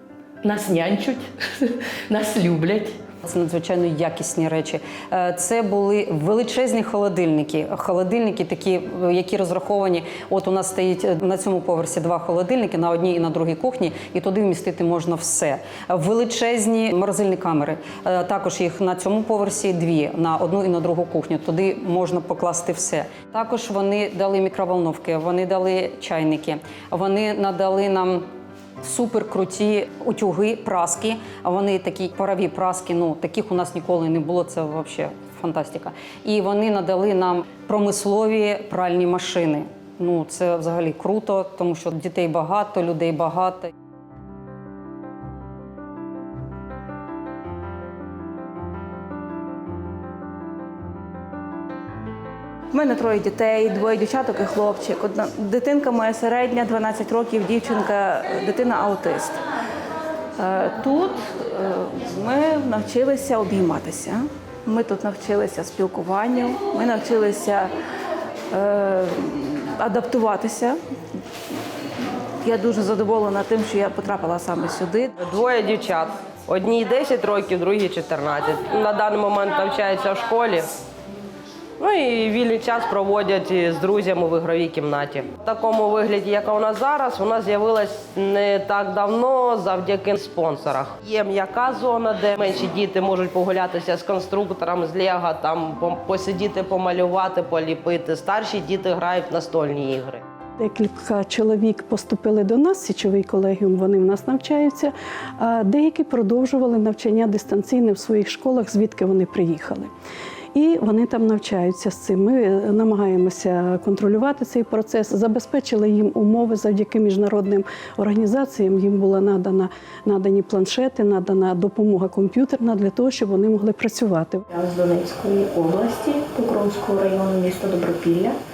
нас нянчуть, нас люблять. Це надзвичайно якісні речі. Е, Це були величезні холодильники. Холодильники, такі, е, які розраховані. От у нас стоїть е, на цьому поверсі два холодильники на одній і на другій кухні, і туди вмістити можна все. Величезні морозильні камери. Також їх на цьому поверсі дві на одну і на другу кухню. Туди можна покласти все. Також вони дали мікроволновки, вони дали чайники, вони надали нам. Супер круті утюги, праски. А вони такі парові праски. Ну таких у нас ніколи не було. Це взагалі фантастика. І вони надали нам промислові пральні машини. Ну це взагалі круто, тому що дітей багато, людей багато. У мене троє дітей, двоє дівчаток і хлопчик. Одна дитинка моя середня, 12 років, дівчинка, дитина аутист. Е, Тут е, ми навчилися обійматися. Ми тут навчилися спілкуванню, ми навчилися е, адаптуватися. Я дуже задоволена тим, що я потрапила саме сюди. Двоє дівчат. Одній 10 років, другій 14. На даний момент навчаються в школі. Ну і вільний час проводять з друзями в ігровій кімнаті. В такому вигляді, яка у нас зараз, вона з'явилась не так давно завдяки спонсорах. Є м'яка зона, де менші діти можуть погулятися з конструктором, з Лего, там посидіти, помалювати, поліпити. Старші діти грають в настольні ігри. Декілька чоловік поступили до нас, січовий колегіум, вони в нас навчаються, а деякі продовжували навчання дистанційне в своїх школах, звідки вони приїхали. І вони там навчаються з цим. Ми намагаємося контролювати цей процес, забезпечили їм умови завдяки міжнародним організаціям. Їм була надана надані планшети, надана допомога комп'ютерна для того, щоб вони могли працювати. Я з Донецької області, Покровського району, місто Добропілля.